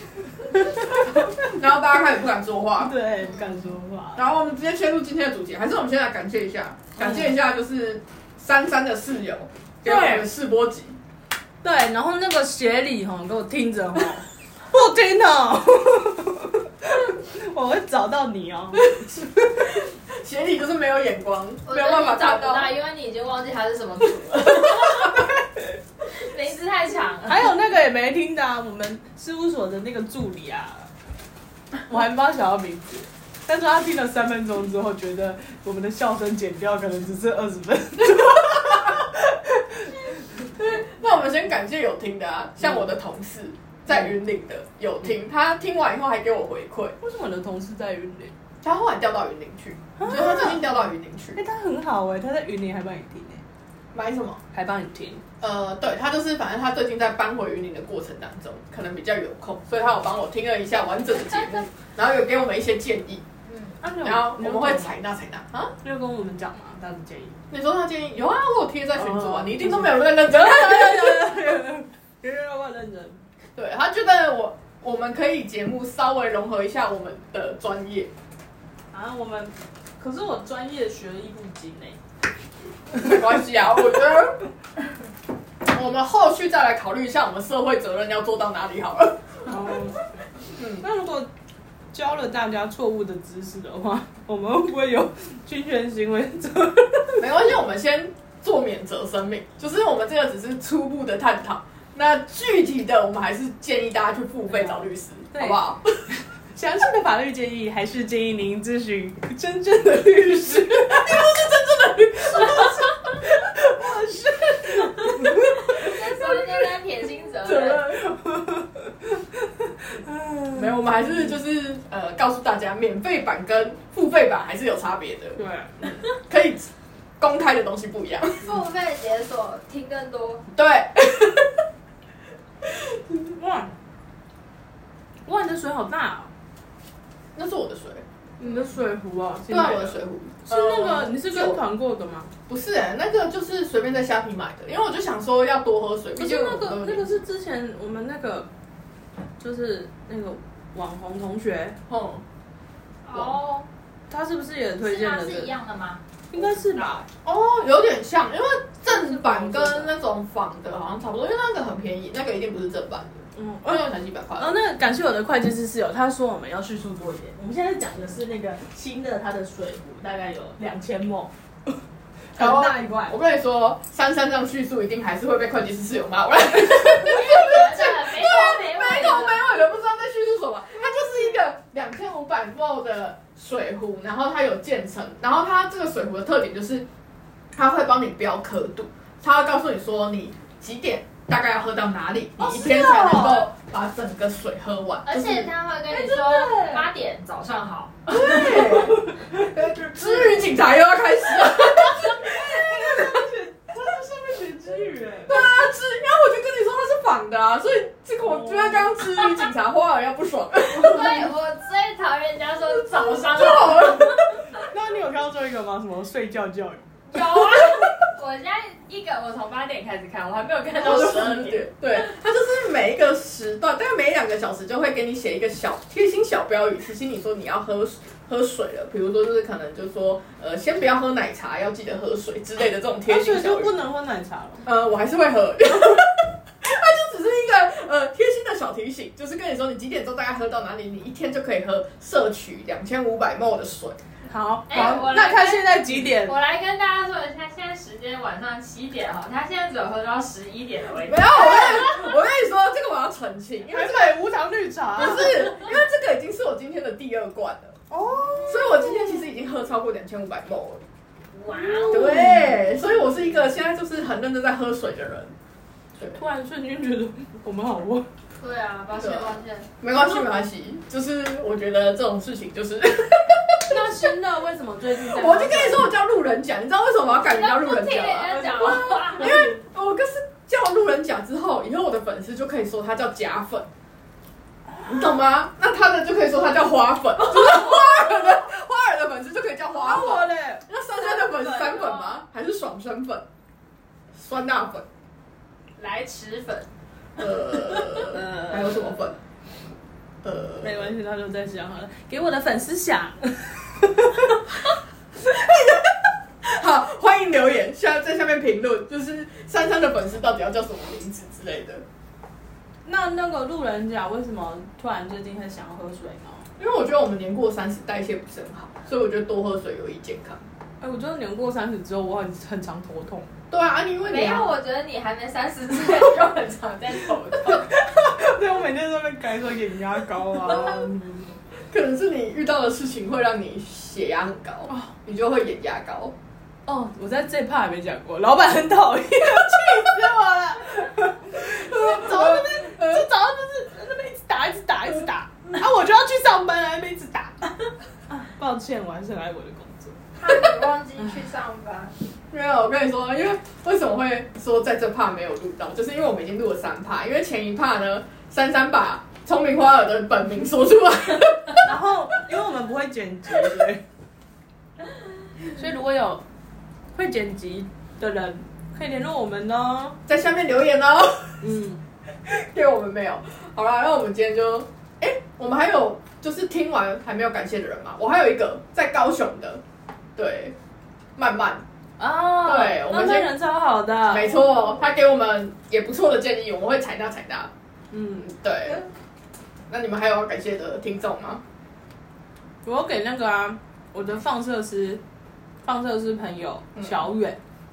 然后大家开始不敢说话。对，不敢说话。然后我们直接切入今天的主题，还是我们先来感谢一下，感谢一下就是珊珊的室友给我们的试播集，对，然后那个协理吼，给我听着吼， 不听哦， 我会找到你哦。协理就是没有眼光，我没觉有得办你法找看不到，到。因为你已经忘记它是什么组 了。名字太长了。还有那个也没听的、啊，我们事务所的那个助理啊，我还没帮他想到名字，但是他听了三分钟之后，觉得我们的笑声剪掉可能只剩二十分钟。那我们先感谢有听的啊，像我的同事在云岭的有听，他听完以后还给我回馈，为什么我的同事在云林？他后来调到云岭去，啊所以他最近调到云岭去哎、，他很好哎、他在云林还帮你听哎、买什么？还帮你听。呃，对他就是，反正他最近在搬回云林的过程当中，可能比较有空，所以他有帮我听了一下完整的节目， 然后有给我们一些建议，嗯，啊、然后我们会采，采纳采纳啊。你有跟我们讲吗？他的 建议。你说他建议有啊，我有贴在群组哦，啊你一定都没有在认真。有有有，我认真。 对他觉得我我们可以节目稍微融合一下我们的专 业，啊，我们可是我专业学艺不精哎、没关系啊，我觉得。我们后续再来考虑一下，我们社会责任要做到哪里好 了。哦，嗯，那如果教了大家错误的知识的话，我们会不会有侵权行为责任？没关系，我们先做免责声明，就是我们这个只是初步的探讨。那具体的，我们还是建议大家去付费找律师，对好不好？详细的法律建议还是建议您咨询真正的律师。 你不是真正的律师，我是那时候应该在撇清责责任。任我是没有，我们还是就是呃，告诉大家，免费版跟付费版还是有差别的，对，可以公开的东西不一样。付费解锁，听更多。对，哇哇，你的水好大、哦，那是我的水，你的水壶啊，对啊，我的水壶是那个、呃你是就跟团购的吗？不是、欸、那个就是随便在虾皮买的，因为我就想说要多喝水，可是毕竟那我个们那个是之前我们那个就是那个网红同学，嗯，哦，他是不是也推是荐吗？了是这一个？样的吗？应该是吧？哦，有点像，因为正版跟那种仿的好像差不多，因为那个很便宜，那个一定不是正版的，嗯，那个才几百块。然后那个感谢我的会计师室友，他说我们要叙述多一点。我们现在讲的是那个新的，它的水壶大概有两千亩，很大一块我。跟你说，珊珊这样叙述一定还是会被会计师室友骂。我来我觉得没头没没尾头没的。尾的，不知道在叙述什么。它就是一个两千五百 v 的水壶，然后它有渐层，然后它这个水壶的特点就是，它会帮你标刻度，它会告诉你说你几点大概要喝到哪里，哦你一天才能够把整个水喝完。而且就是他会跟你说哎真的八点早上好，对，至于警察又要开始啊了。他是上面写之语哎，对啊，至于，然后我就跟你说他是仿的啊，所以这个我觉得刚刚至于警察花儿要不爽，所以我最讨厌人家说早 上就好。好了。 那你有看到最后一个吗？什么睡觉教育？有啊，我现在一个我从八点开始看，我还没有看到十二点。，对，它就是每一个时段，大概每两个小时就会给你写一个小贴心小标语，提醒你说你要喝喝水了。比如说，就是可能就说，呃，先不要喝奶茶，要记得喝水之类的这种贴而心且小哦就语不。能喝奶茶了。呃，我还是会喝。它就只是一个呃贴心的小提醒，就是跟你说你几点钟大概喝到哪里，你一天就可以喝摄取两千五百 ml 的水。好，哎好，我那来看现在几点？我来跟大家说一下，现在时间晚上七点哈，他现在只有喝到十一点的味没道。有，我跟你我跟你说，这个我要澄清，因为台这北无糖绿茶。个不是，因为这个已经是我今天的第二罐了。哦，所以我今天其实已经喝超过两千五百 ml 了。哇哦！对，所以我是一个现在就是很认真在喝水的人。突然瞬间觉得我们好弱。对啊，抱歉抱歉。没关系，没关系，就是我觉得这种事情就是， 那新的为什么最近 在？我就跟你说，我叫路人甲，你知道为什么我要改名叫路不人听甲吗？ 人家讲话，因为我就是叫路人甲之后，以后我的粉丝就可以说他叫假粉，你懂吗？那他的就可以说他叫花 粉，就是花儿的花儿的粉丝就可以叫花打粉。我嘞！那珊珊的粉是三粉吗？还是爽身粉？酸辣粉，来吃粉，呃，还有什么粉？呃，没关系，他就在想好了，给我的粉丝想。好，欢迎留言，下在下面评论，就是珊珊的粉丝到底要叫什么名字之类的。那那个路人甲为什么突然最近会想要喝水呢？因为我觉得我们年过三十，代谢不是很好，所以我觉得多喝水有益健康。哎、我觉得年过三十之后，我很很常头痛。对啊，啊因为你没有，我觉得你还没三十岁就很常在头 痛。 对，我每天都在改说眼压高 啊。可能是你遇到的事情会让你血压很高，你就会眼压高。哦，我在这趴还没讲过，老板很讨厌，气死我了。早上那边，就早上就是那边一直打，一直打，一直打，啊，我就要去上班了，那边一直打。 啊，抱歉，我还是很爱我的工作。他你忘记去上班，没有，我跟你说，因为为什么会说在这趴没有录到，就是因为我们已经录了三趴，因为前一趴呢，珊珊把聪明花儿的本名说出来， 然后，因为我们不会剪辑，对所以如果有会剪辑的人，可以联络我们哦。在下面留言哦， 嗯，因为我们没有。好啦，那我们今天就，哎、我们还有就是听完还没有感谢的人嘛，我还有一个在高雄的，对，曼曼，哦，对我们那先他人超好的，没，错，他给我们也不错的建议，我们会采纳采纳。嗯，对，那你们还有要感谢的听众吗？我要给那个啊，我的放射师，放射师朋友嗯小远，